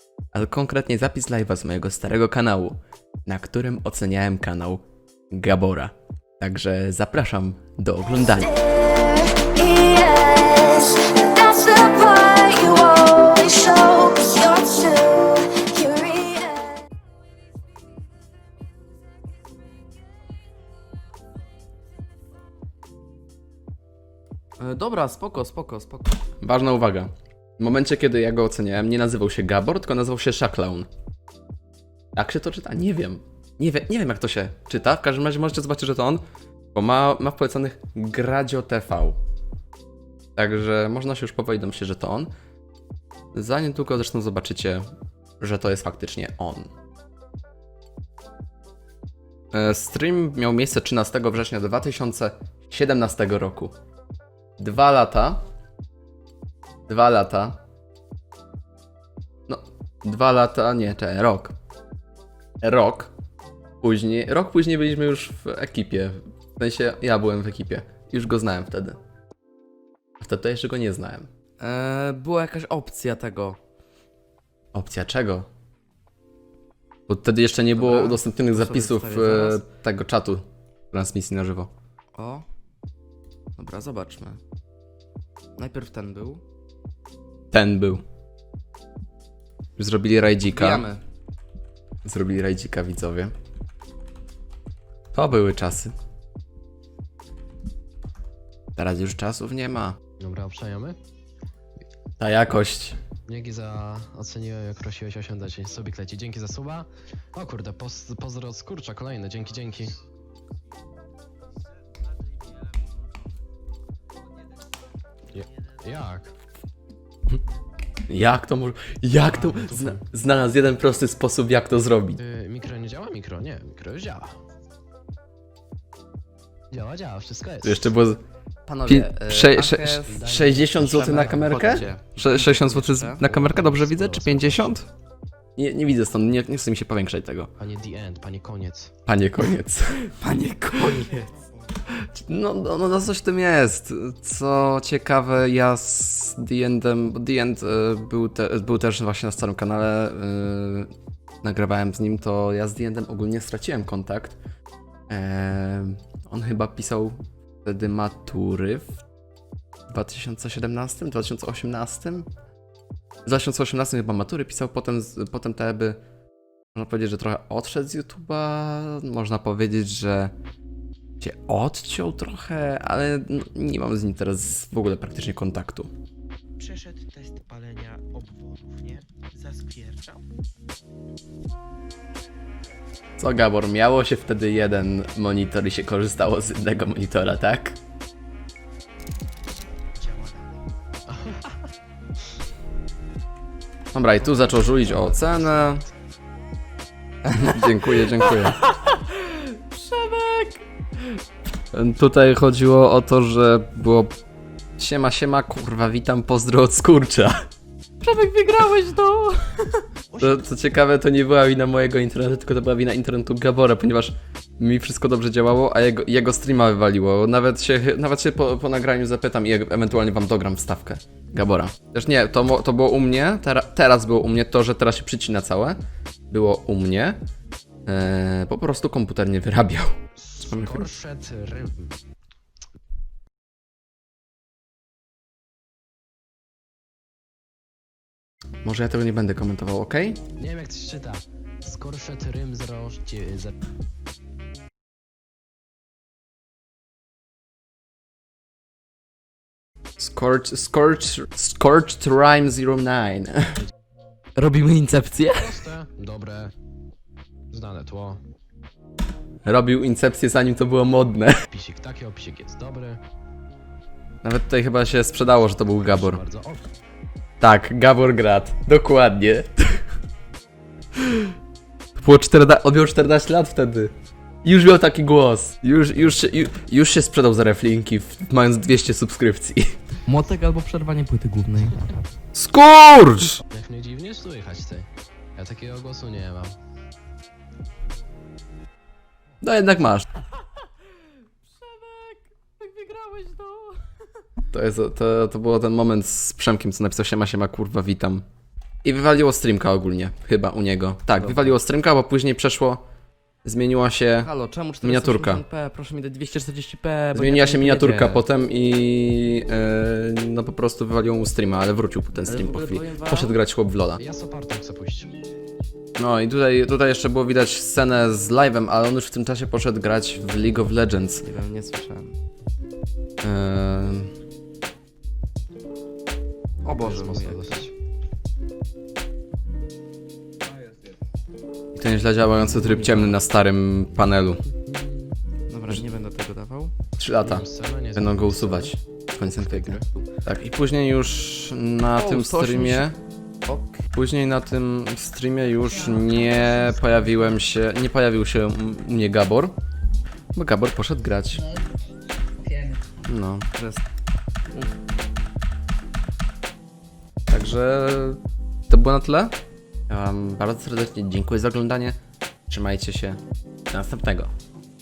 ale konkretnie zapis live'a z mojego starego kanału, na którym oceniałem kanał Gabora. Także zapraszam do oglądania. Yes, E, dobra, spoko, spoko, spoko. Ważna uwaga. W momencie, kiedy ja go oceniałem, nie nazywał się Gabor, tylko nazywał się Shaklaun. Jak się to czyta? Nie wiem. Nie, wie, nie wiem, jak to się czyta. W każdym razie możecie zobaczyć, że to on, bo ma, ma w polecanych Gradio TV. Także można się już powoli domyślić, że to on. Zanim tylko zresztą zobaczycie, że to jest faktycznie on. E, Stream miał miejsce 13 września 2017 roku. Dwa lata. Dwa lata. No, dwa lata, nie, czekaj, rok. Rok. Później, rok później byliśmy już w ekipie. W sensie, ja byłem w ekipie. Już go znałem wtedy. A wtedy to jeszcze go nie znałem. Eee, była jakaś opcja tego. Opcja czego? Bo wtedy jeszcze nie było Dobra, udostępnionych to sobie zapisów wstawię e, zaraz. tego czatu transmisji na żywo. O. Dobra, zobaczmy. Najpierw ten był. Ten był. Zrobili rajdzika. Wbijamy. Zrobili rajdzika widzowie. To były czasy. Teraz już czasów nie ma. Dobra, obszajamy. Ta jakość. Dzięki za oceniłem, jak prosiłeś 8 do 10 sobie kleci. Dzięki za suba. O kurde, poz, pozdro od skurcza, kolejny, dzięki, dzięki. Jak? Jak to może. Jak to. Zna, znalazł jeden prosty sposób, jak to zrobić. Y, mikro nie działa? Mikro nie, mikro już działa. Działa, działa, wszystko jest. To jeszcze było. z- Panowie, Pi- sze- sze- wdajemy- 60 zł na kamerkę? Sze- 60 zł na kamerkę, dobrze widzę? Czy 50? Nie, nie widzę stąd, nie, nie chce mi się powiększać tego. Panie the end, panie koniec. Panie koniec. Panie koniec. No, no, no, no coś w tym jest. Co ciekawe, ja z The Endem, bo The End y, był, te, był też właśnie na starym kanale, y, nagrywałem z nim, to ja z The Endem ogólnie straciłem kontakt. Em, on chyba pisał wtedy matury w 2017, 2018? W 2018 chyba matury pisał, potem, potem te jakby, można powiedzieć, że trochę odszedł z YouTube'a, można powiedzieć, że cię odciął trochę, ale nie mam z nim teraz w ogóle praktycznie kontaktu. Przeszedł test palenia obwodów, nie? Zaskwierczał. Co Gabor, miało się wtedy jeden monitor i się korzystało z innego monitora, tak? Działa dalej. Dobra, i tu zaczął żulić o cenę. dziękuję, dziękuję. Tutaj chodziło o to, że było siema, siema, kurwa, witam, pozdro od skurcza. Przemek, wygrałeś to! To, co ciekawe, to nie była wina mojego internetu, tylko to była wina internetu Gabora, ponieważ mi wszystko dobrze działało, a jego, jego streama wywaliło. Nawet się, nawet się po, po nagraniu zapytam i ewentualnie wam dogram wstawkę Gabora. Też nie, to, to było u mnie, tera, teraz było u mnie to, że teraz się przycina całe. Było u mnie. Eee, po prostu komputer nie wyrabiał. Rym. Może ja tego nie będę komentował, ok? Nie wiem jak to się czyta. Skorszet rym 0... Scorch, Scorch, Scorched Rhyme 09. Robimy incepcję? Proste, dobre, znane tło. Robił incepcję zanim to było modne. Opisik taki, opisik jest dobry. Nawet tutaj chyba się sprzedało, że to był Gabor. Bardzo ok. Tak, Gabor Grad. Dokładnie. Było 14, on miał 14 lat wtedy. Już miał taki głos. Już, już, się, ju- już się sprzedał za reflinki, w- mając 200 subskrypcji. Młotek albo przerwanie płyty głównej. Skurcz! Jak mnie dziwnie słychać ty. Ja takiego głosu nie mam. No jednak masz. Przemek, wygrałeś to! To, jest, to, to było ten moment z Przemkiem, co napisał siema, siema, kurwa, witam. I wywaliło streamka ogólnie, chyba u niego. Tak, wywaliło streamka, bo później przeszło, zmieniła się, Halo, czemu 480p? Miniaturka. Proszę mi dać 240p. bo zmieniła się nie miniaturka jedzie. potem i e, no po prostu wywaliło mu streama, ale wrócił ten stream w po ogóle chwili. powiem wam- Poszedł grać chłop w Lola. Ja supportem chcę pójść. No i tutaj, tutaj jeszcze było widać scenę z live'em, ale on już w tym czasie poszedł grać w League of Legends. Nie wiem, nie słyszałem. Eee, O Boże, jest mój mocno dosyć. Ten źle działający tryb ciemny na starym panelu. Dobra, nie będę tego dawał. 3 lata. Będą go usuwać z końcem tej gry. Tak, i później już na O, tym 180. streamie. Później na tym streamie już nie pojawiłem się. Nie pojawił się u mnie Gabor. Bo Gabor poszedł grać. Wiemy. No. Teraz Także to było na tyle. Ja wam bardzo serdecznie dziękuję za oglądanie. Trzymajcie się. Do następnego.